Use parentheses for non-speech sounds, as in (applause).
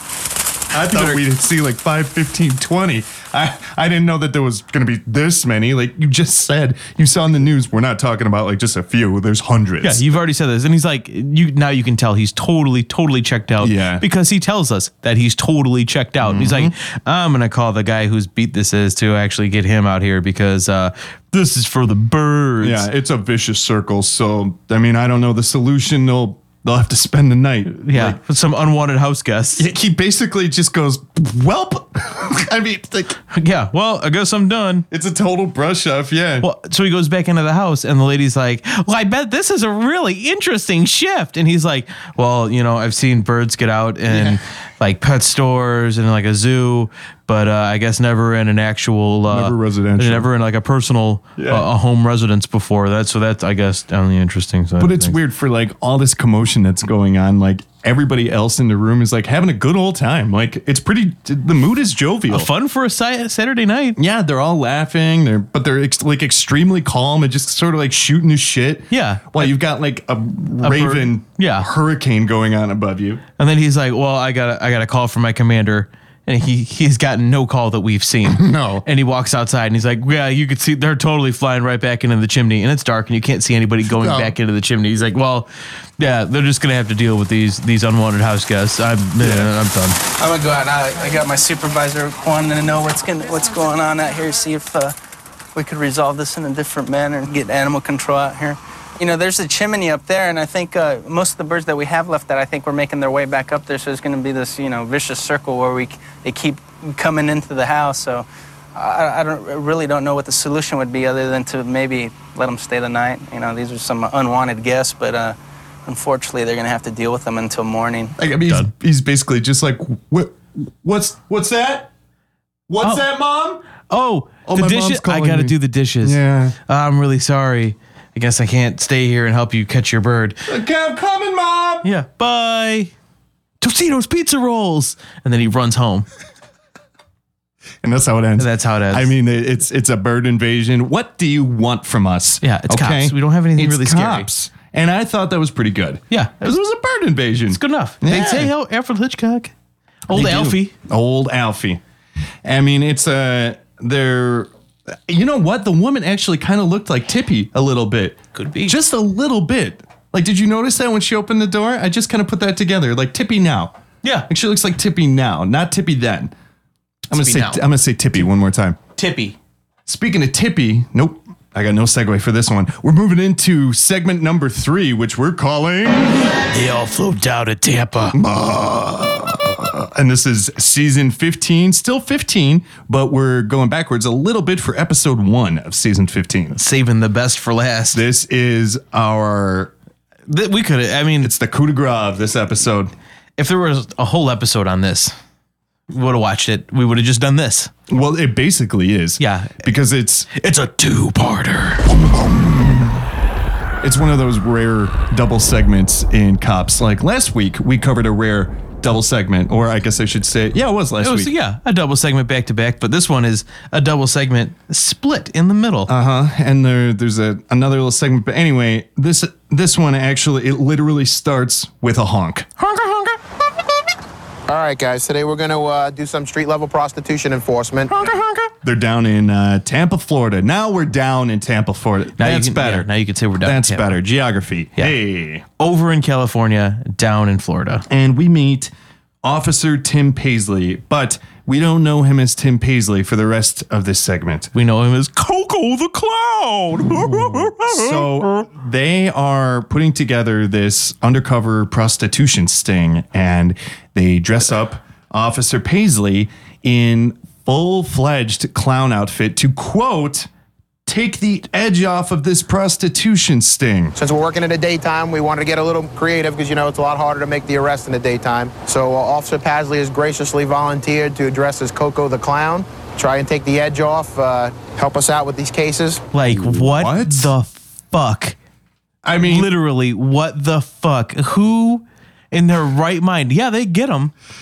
I thought we'd see like 5, 15, 20. I, I didn't know that there was going to be this many. Like you just said, you saw in the news, we're not talking about like just a few. There's hundreds. Yeah, you've already said this. And he's like, you now you can tell he's totally, totally checked out. Yeah. Because he tells us that he's totally checked out. And He's like, Mm-hmm. I'm gonna call the guy whose beat this is to actually get him out here because uh, this is for the birds. Yeah, it's a vicious circle. So I mean, I don't know the solution. They'll they'll have to spend the night. Yeah. Like, with some unwanted house guests. he- he basically just goes, "Welp." (laughs) I mean, it's like yeah. Well, I guess I'm done. it's a total brush off. Yeah. Well, so he goes back into the house, and the lady's like, "Well, I bet this is a really interesting shift." And he's like, "Well, you know, I've seen birds get out in like pet stores and like a zoo, but uh, I guess never in an actual uh, Never residential. never in like a personal Yeah. uh, a home residence before that. So that's I guess on the interesting side. but of it's things. weird for like all this commotion that's going on. Like everybody else in the room is like having a good old time. Like it's pretty. The mood is jovial. fun for a si- Saturday night. yeah, they're all laughing. They're but they're ex- like extremely calm and just sort of like shooting the shit. Yeah. While you've got like a, raven, yeah. hurricane going on above you. And then he's like, "Well, I got I got a call from my commander." And he, he's gotten no call that we've seen. (laughs) No. And he walks outside and he's like, Yeah, you could see they're totally flying right back into the chimney. And it's dark and you can't see anybody going No. back into the chimney. He's like, Well, yeah, they're just going to have to deal with these these unwanted house guests. I'm, yeah, I'm done. I'm gonna go out. And I, I got my supervisor wanting to know what's going what's going on out here. See if uh, we could resolve this in a different manner and get animal control out here. You know, there's a chimney up there, and I think uh, most of the birds that we have left that I think we're making their way back up there. So it's gonna be this you know vicious circle where we c- they keep coming into the house. So. I, I don't I really don't know what the solution would be other than to maybe let them stay the night. You know, these are some unwanted guests, but uh, unfortunately, they're gonna have to deal with them until morning. Like, I mean, he's, he's basically just like, what, what's, what's that? What's Oh. that, mom? Oh, Oh, the my dishes. mom's I calling got to me. do the dishes. Yeah. I'm really sorry. I guess I can't stay here and help you catch your bird. Okay, I'm coming, mom. Yeah. Bye. Totino's pizza rolls. And then he runs home. And that's how it ends. That's how it ends. I mean, it- it's it's a bird invasion. What do you want from us? Yeah, it's cops. We don't have anything It's really scary. cops. scary. And I thought that was pretty good. Yeah. It was, it was a bird invasion. It's good enough. Yeah. They say, "Oh, Alfred Hitchcock, They old do. Alfie." Old Alfie. I mean, it's a they're. You know what? The woman actually kind of looked like Tippy a little bit. Could be. Just a little bit. Like, did you notice that when she opened the door? I just kind of put that together. Like Tippy now. Yeah, Like she looks like Tippy now, not Tippy then. I'm gonna Tippy say now. I'm gonna say Tippy one more time. Tippy. Speaking of Tippy, nope. I got no segue for this one. We're moving into segment number three, which we're calling. They all flew down to Tampa. and this is season 15, still 15, but we're going backwards a little bit for episode one of season 15. Saving the best for last. This is our, Th- we could. I mean, it's the coup de grace of this episode. if there was a whole episode on this, we would have watched it. We would have just done this. Well, it basically is. Yeah. Because it's it's a two-parter. It's one of those rare double segments in cops. Like last week, we covered a rare double segment, or I guess I should say, yeah, it was last It was, week. yeah, a double segment back to back, but this one is a double segment split in the middle. Uh huh. And there, there's a another little segment. But anyway, this this one actually, it literally starts with a honk. All right, guys. Today we're going to uh, do some street level prostitution enforcement. They're down in uh, Tampa, Florida. Now we're down in Tampa, Florida. Now you That's can- better. yeah, now you can say we're down in That's Tampa. better. Geography. Hey. Over in California, down in Florida. And we meet Officer Tim Paisley, but we don't know him as Tim Paisley for the rest of this segment. We know him as Coco the Clown. (laughs) so they are putting together this undercover prostitution sting and they dress up officer paisley in full-fledged clown outfit to quote take the edge off of this prostitution sting Since we're working in the daytime, we wanted to get a little creative because, you know, it's a lot harder to make the arrest in the daytime. So uh, Officer Pasley has graciously volunteered to address as Coco the Clown, try and take the edge off, uh, help us out with these cases. Like what, the fuck? I mean, literally, what the fuck? Who in their right mind? Yeah, they get him,